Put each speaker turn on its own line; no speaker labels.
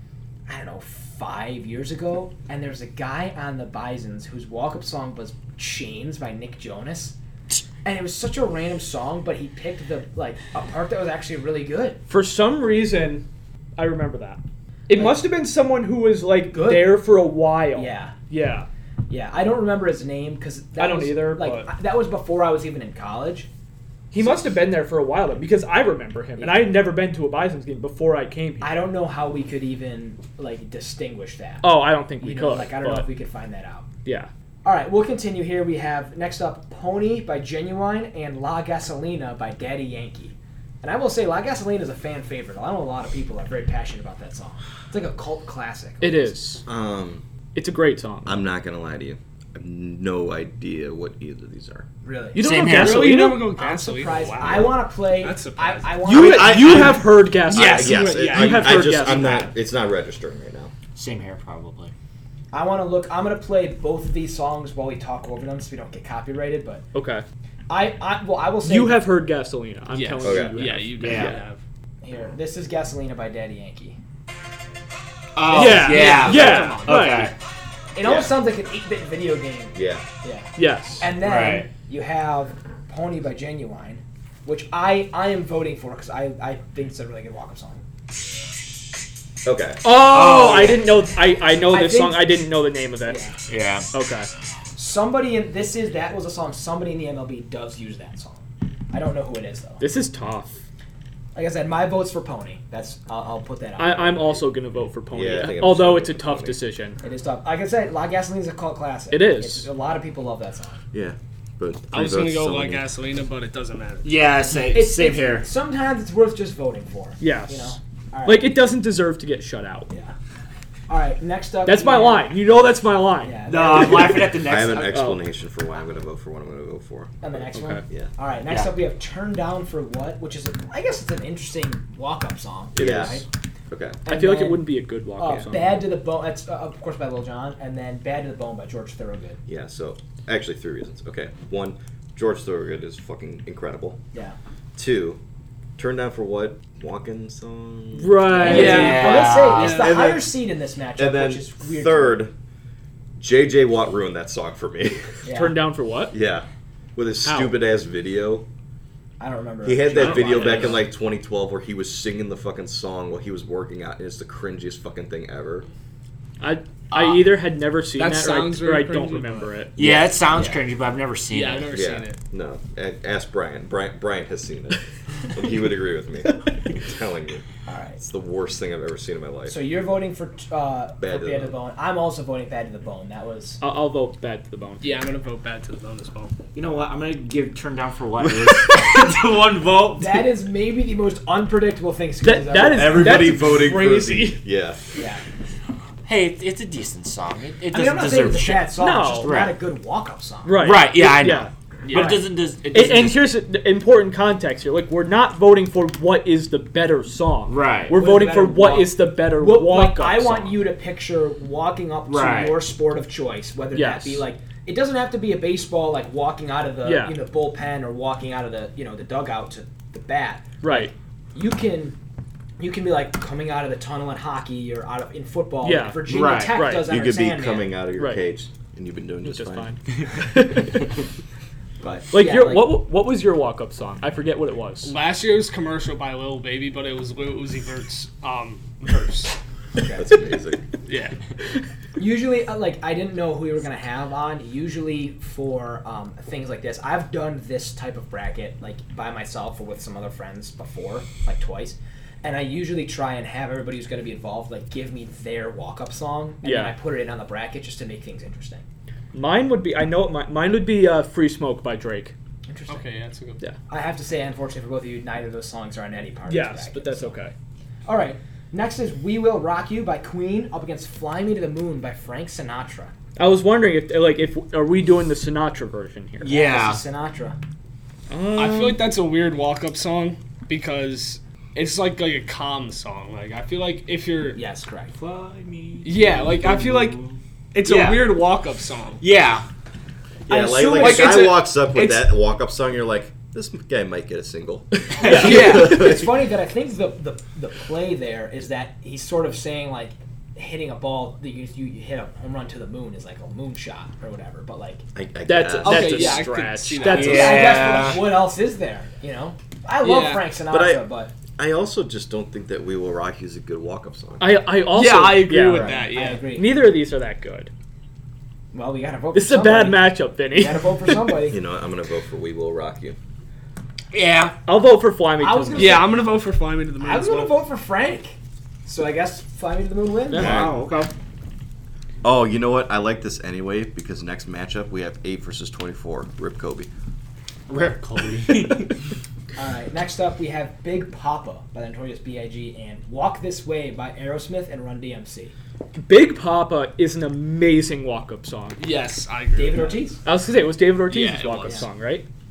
I don't know five years ago, and there's a guy on the Bison's whose walk-up song was "Chains" by Nick Jonas. And it was such a random song, but he picked the like a part that was actually really good.
For some reason, I remember that. It must have been someone who was like
Good.
there for a while.
Yeah,
Yeah.
yeah. I don't remember his name because
I don't either,
Like
but-
I- that was before I was even in college.
He must have been there for a while though, because I remember him, and I had never been to a Bison's game before I came here.
I don't know how we could even like distinguish that.
oh, I don't think we
you know,
could.
like I don't know
but-
if we could find that out.
Yeah.
All right, we'll continue here. We have next up Pony by Genuine and La Gasolina by Daddy Yankee. And I will say La Gasolina is a fan favorite. I know a lot of people are very passionate about that song. It's like a cult classic.
It is.
um,
It's a great song.
I'm not gonna lie to you. I have no idea what either of these are.
really.
You don't
Same
know
here.
Gasolina?
Really? You never go
I'm
cancel either.
surprised.
Wow.
I want to play.
That's
I,
surprising.
I want.
You,
I-
you
I-
have heard Gasolina.
Yes.
yes, it,
yeah,
I,
you have
I
heard
just
yes
I'm
on
not. It's not registering right now.
Same hair, probably.
I want to look. I'm gonna play both of these songs while we talk over them, so we don't get copyrighted. But
Okay.
I, I well, I will say
You have heard Gasolina. I'm
Yes.
telling
Okay.
you. you
Yeah,
have.
you
Yeah.
definitely have.
here. This is Gasolina by Daddy Yankee.
Oh,
Yeah.
Yeah.
Yeah,
Okay.
It almost sounds like an 8-bit video game.
Yeah.
Yeah.
Yes.
And then
Right.
you have Pony by Genuine, which I, I am voting for because I, I think it's a really good walk-up song.
Okay.
Oh,
Oh,
I
yeah.
didn't know. I, I know
I
this
think-
song. I didn't know the name of it.
Yeah.
Yeah.
Okay.
Somebody in this is that was a song somebody in the MLB does use that song. I don't know who it is though.
This is tough.
Like I said, my vote's for Pony. That's I'll, I'll put that out.
I, I'm also gonna vote for Pony,
Yeah, I think I'm
although
also
it's a
voting for
tough
Pony.
decision.
it is tough. Like I said, La Gasolina is a cult classic.
It is.
It's- a lot of people love that song.
Yeah. But
I was gonna go like Gasolina, but it doesn't matter.
Yeah. Same. same
it's,
hair.
Sometimes it's worth just voting for.
Yes.
You know. All right.
Like it doesn't deserve to get shut out.
Yeah. All right. Next up.
That's
we
my
have-
line. You know that's my line.
Yeah.
No, Uh, I'm laughing at the next.
I have an
one.
explanation for why I'm gonna vote for what I'm gonna vote for.
On the next
Okay.
one.
Yeah.
All right. Next
Yeah.
up, we have "Turn Down for What," which is, a, I guess, it's an interesting walk-up song.
It is.
Right?
Okay.
I feel like it
And
wouldn't be a good
then,
walk-up
Oh,
uh,
song.
"Bad to the Bone." That's uh, of course by Lil Jon, and then "Bad to the Bone" by George Thorogood.
Yeah. So actually, three reasons. Okay. One, George Thorogood is fucking incredible.
Yeah.
Two, turn down for what? Walking song.
Right.
Yeah.
And let's say it's the
And
higher
then-
seed in this matchup,
And then
which is weird.
third, JJ Watt ruined that song for me.
Yeah.
Turned down for what?
yeah. With his
How?
stupid ass video.
I don't remember.
He had
I
that
don't
video
know.
back in like 2012 where he was singing the fucking song while he was working out, and it's the cringiest fucking thing ever.
I I either had never seen
That
that, or I-
sounds
or I,
very
don't
cringy,
remember it.
Yeah, it sounds cringy, but I've never seen
Yeah,
it.
I've never
yeah.
seen it.
No. A- Ask Brian. Brian. Brian has seen it. and he would agree with me. I'm telling you.
All right.
It's the worst thing I've ever seen in my life.
So you're voting for uh, for
Bad to the
Bad to the Bone. I'm also voting Bad to the Bone. That was.
I'll, I'll vote bad to the bone.
Yeah, I'm gonna vote bad to the bone as well.
You know what? I'm gonna give turn down for what? to one vote.
That is maybe the most unpredictable thing.
That, that is
Everybody
that's
voting
crazy.
for the, Yeah.
Yeah.
Hey, it, it's a decent song. It, it
I mean, I'm
doesn't
not saying
deserve
it's a
shit.
bad song. it's
No.
just not
Right.
a good walk-up song.
Right.
Right? Yeah, I know.
Yeah.
But it doesn't. Des- it
And,
doesn't
and
des-
here's the important context here. Like, we're not voting for what is the better song.
Right.
We're
What is
voting
the
for
better
what
walk-
is the better
Well, like,
walk up
I want you to picture walking up
Right.
to your sport of choice, whether
Yes.
that be like it doesn't have to be a baseball, like walking out of the
Yeah.
you know bullpen or walking out of the you know the dugout to the bat.
Right.
You can. You can be like coming out of the tunnel in hockey or out of in football.
Yeah,
like Virginia
right,
Tech
right.
does
You
Enter
could be
Sandman.
coming out of your
Right.
cage, and you've been doing
It's
just,
just
fine.
fine.
But,
Like,
yeah,
your what what was your walk up song? I forget what it was.
Last year was commercial by Lil Baby, but it was Lil Uzi Vert's um, verse.
That's amazing.
Yeah.
Usually, uh, like I didn't know who we were gonna have on. Usually for um, things like this, I've done this type of bracket like by myself or with some other friends before, like twice. And I usually try and have everybody who's gonna be involved like give me their walk-up song, and
Yeah.
then I put it in on the bracket just to make things interesting.
Mine would be. I know. What my, mine would be uh, "Free Smoke" by Drake.
Interesting.
Okay, yeah, that's a good.
Yeah.
I have to say, unfortunately for both of you, neither of those songs are on any part. of this
Yes,
bracket.
but that's okay.
all right. Next is "We Will Rock You" by Queen up against "Fly Me to the Moon" by Frank Sinatra.
I was wondering if, like, if are we doing the Sinatra version here?
Yeah.
This is Sinatra.
I feel like that's a weird walk-up song because it's like like a calm song. Like I feel like if you're
Yes, correct.
Fly me.
yeah, like I feel like it's
Yeah.
a weird walk-up song.
Yeah.
Yeah, like,
assume
like,
like
a
it's
guy
a-
walks up with
it's-
that walk up song, you're like, this guy might get a single.
Yeah.
it's funny that I think the, the the play there is that he's sort of saying like hitting a ball that you, you, you hit a home run to the moon is like a moon shot or whatever. But like,
I, I
That's
guess.
that's a
Okay, yeah, I could see
stretch.
that.
That's a
I
Yeah.
guess what, what else is there? You know, I love
Yeah.
Frank Sinatra,
But
but,
I-
but
I also just don't think that "We Will Rock You" is a good walk up song.
I, I also
yeah, I agree
yeah,
with
right.
that.
I
Yeah.
agree.
Neither of these are that good.
well, we gotta vote.
This is
for
a bad
somebody.
matchup, Vinny.
We gotta vote for somebody.
you know, I'm gonna vote for "We Will Rock You."
Yeah.
I'll vote for Fly Me
I
to
was
the
gonna-
Yeah, I'm gonna vote for "Fly Me to the Moon."
I was
as
gonna
well.
vote for Frank, so I guess Fly Me to the Moon wins.
Yeah.
Wow. Okay.
Oh, you know what? I like this anyway because next matchup we have eight versus twenty-four. Rip Kobe.
Rare Cody.
All right. Next up, we have Big Papa by the Notorious B.I.G. and Walk This Way by Aerosmith and Run DMC.
Moon. Big Papa is an amazing walk-up song.
Yes, I agree.
David
with that.
Ortiz.
I was gonna say it was David Ortiz's
Yeah, it
walk-up
was.
song, right?